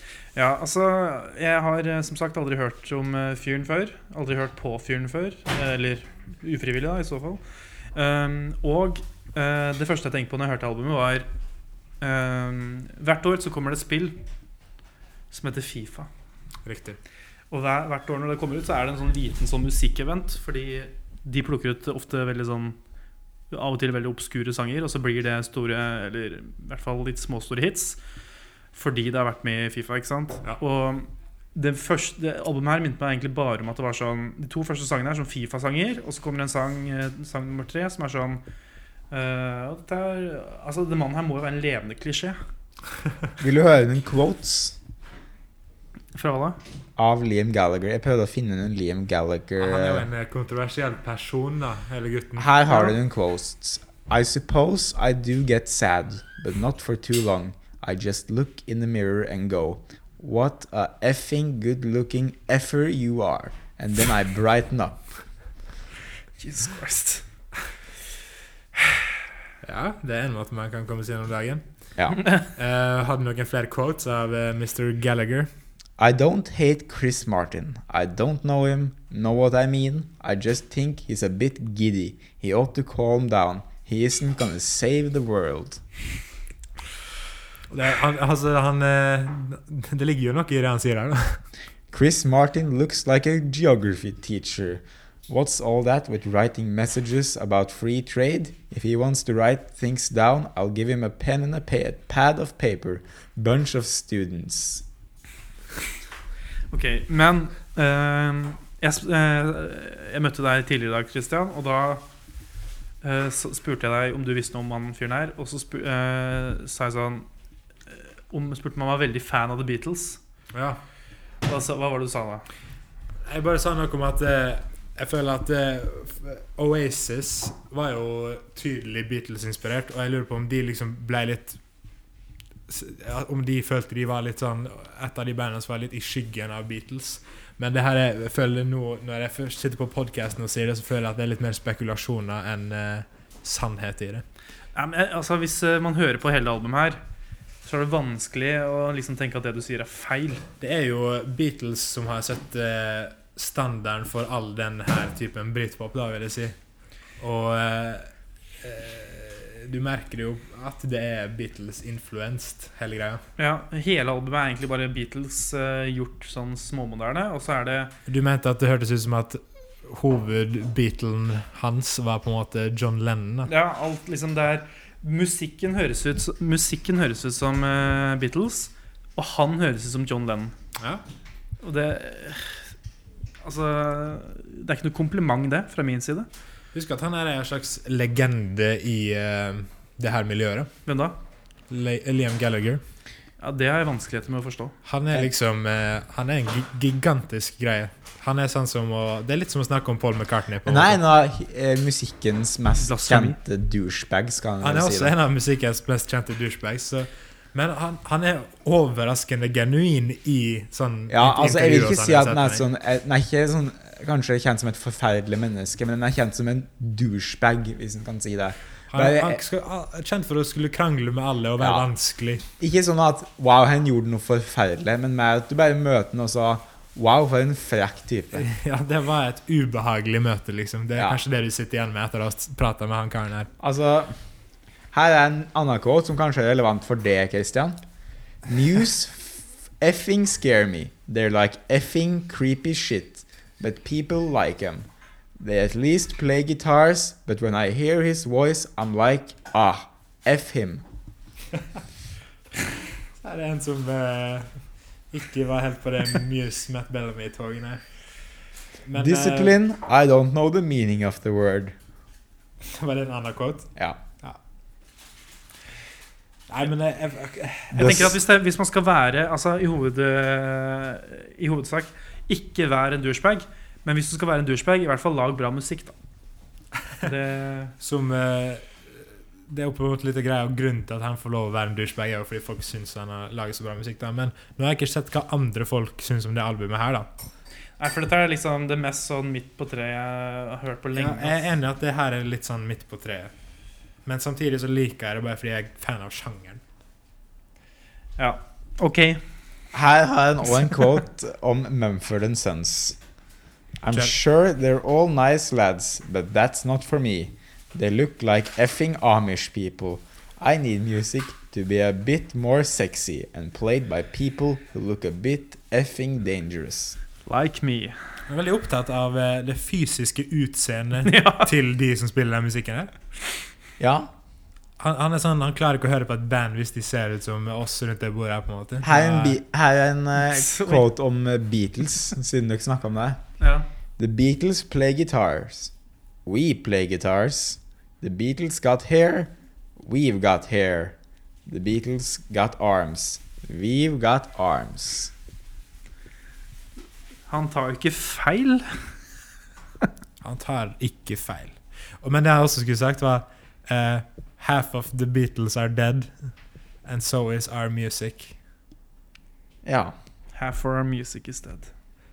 Ja, altså Jeg har eh, som sagt aldri hørt om eh, fyren før. Aldri hørt på fyren før. eh, Eller ufrivillig, da, i så fall. Um, og eh, det første jeg tenkte på når jeg hørte albumet, var um, Hvert år så kommer det et spill som heter Fifa. Riktig. Og hver, hvert år når det kommer ut, så er det en sånn liten sånn musikkevent. Fordi de plukker ut ofte veldig sånn Av og til veldig obskure sanger, og så blir det store, eller i hvert fall litt småstore hits. Fordi det har vært med i Fifa, ikke sant? Ja. Og det første det albumet her minte meg egentlig bare om at det var sånn De to første sangene er sånn Fifa-sanger, og så kommer det en sang, eh, sang nummer tre, som er sånn eh, og dette er, altså, Den mannen her må jo være en levende klisjé. Vil du høre noen quotes Fra hva da? av Liam Gallagher? Jeg prøvde å finne noen Liam Gallagher Han er jo en eh, kontroversiell person, da, hele gutten. Her har du noen quotes. I suppose I do get sad, but not for too long. I just look in the mirror and go, what a effing good looking effer you are. And then I brighten up. Jesus Christ. Ja, det er en måte man kan komme seg gjennom dagen. Ja. Eh, hadde noen flere quotes av eh, Mr. Gallagher. I don't hate Chris Martin. I don't know him, know what I mean. I just think he's a bit giddy. He ought to calm down. He isn't gonna save the world. Og Det, er- han, altså, han, eh, det ligger jo noe i det han sier her. da. Chris Martin looks like a geography teacher. What's all that with writing messages about free trade? If he wants to write things down, I'll give him a pen and a pa- pad of paper. Bunch of students. Ok, men eh, jeg, sp- eh, jeg møtte deg tidligere i dag, Christian, og da eh, så spurte jeg deg om du visste noe om han fyren her. Og så spu- eh, sa jeg sånn eh, om, Spurte om han var veldig fan av The Beatles. Da sa- hva var det du sa da? Jeg bare sa noe om at eh, jeg føler at eh, f- Oasis var jo tydelig Beatles-inspirert, og jeg lurer på om de liksom ble litt s- ja, Om de følte de var litt sånn Et av de bandene som var litt i skyggen av Beatles. Men det her er, jeg føler nå, når jeg først sitter på podkasten og sier det, så føler jeg at det er litt mer spekulasjoner enn eh, sannhet i det. Nei, men, eh, altså, hvis eh, man hører på hele albumet her, så er det vanskelig å liksom tenke at det du sier, er feil. Det er jo Beatles som har satt eh, standarden for all den her typen britpop, da, vil jeg si. Og eh, eh, du merker jo at det er Beatles-influenced, hele greia. Ja, Hele albumet er egentlig bare Beatles eh, gjort sånn småmoderne, og så er det Du mente at det hørtes ut som at hovedbeatlen hans var på en måte John Lennon? da. Ja, alt liksom der Musikken høres ut, musikken høres ut som eh, Beatles, og han høres ut som John Lennon. Ja. Og det eh, Altså Det er ikke noe kompliment, det, fra min side. Husk at han her er en slags legende i eh, det her miljøet. da. Hvem da? Le Liam Gallagher. Ja, Det har jeg vanskeligheter med å forstå. Han er liksom eh, Han er en gi- gigantisk greie. Han er sånn som å Det er litt som å snakke om Paul McCartney. på en Nei, måte. nå er he- eh, musikkens mest Blasfemi. kjente douchebag, skal han Han er vel si. også da. en av musikkens mest kjente douchebags. Så, men han, han er overraskende genuin i sånn Ja, altså, jeg vil intervjuer og ikke sånn si at den er setting. sånn eh, Den er ikke sånn Kanskje kjent som et forferdelig menneske, men den er kjent som en douchebag, hvis en kan si det. han, han skal, han er kjent for å skulle krangle med alle og være Ja. vanskelig. Ikke sånn at Wow, han gjorde noe forferdelig, men mer at du bare møter han og sa Wow, for en frekk type. Ja, Det var et ubehagelig møte, liksom. Det er Ja. kanskje det du sitter igjen med etter å ha prata med han karen her. Altså Her er en annen quote som kanskje er relevant for deg, Christian. News f- effing scare me. They're like effing creepy shit. But people like him. They at least play guitars, but when I hear his voice, I'm like Ah, F him. Her er en som eh, ikke var helt på det Muse Matt Bellamy-toget, nei. Men, eh, Discipline, I don't know the meaning of the word. Var det en annen quote? Ja. Nei, men jeg, jeg, eh, jeg, Jeg tenker at Hvis, det, hvis man skal være Altså i, hoved, eh, i hovedsak ikke vær en douchebag, men hvis du skal være en douchebag, i hvert fall lag bra musikk, da. Det, Som eh, Det er jo på en måte litt greia og grunnen til at han får lov å være en douchebag, er jo fordi folk syns han har laget så bra musikk. da Men nå har jeg ikke sett hva andre folk syns om det albumet her, da. nei, for dette er liksom det mest sånn midt på treet jeg har hørt på Ja, lenge. jeg er enig i at det her er litt sånn midt på treet. Men samtidig så liker jeg det bare fordi jeg er fan av sjangeren. Ja, ok Her har han også en quote om Mumford and Sons. I'm Kjør. sure they're all nice lads, but that's not for me. They look like effing Amish people. I need music to be a bit more sexy and played by people who look a bit effing dangerous. Like me Jeg er veldig opptatt av eh, det fysiske utseendet Ja. til de som spiller den musikken her. Ja, Han, han er sånn, han klarer ikke å høre på et band hvis de ser ut som oss rundt det bordet her, på en måte. her er en, Ja. bi her er en eh, Sorry. quote om eh, Beatles, siden dere snakket om det. ja. The Beatles play guitars. We play guitars. The Beatles got hair. We've got hair. The Beatles got arms. We've got arms. Han tar jo ikke feil Han tar ikke feil. Og, men det jeg også skulle sagt, var eh, Half of the Beatles are dead, and so is our music. Ja. Half for our music is dead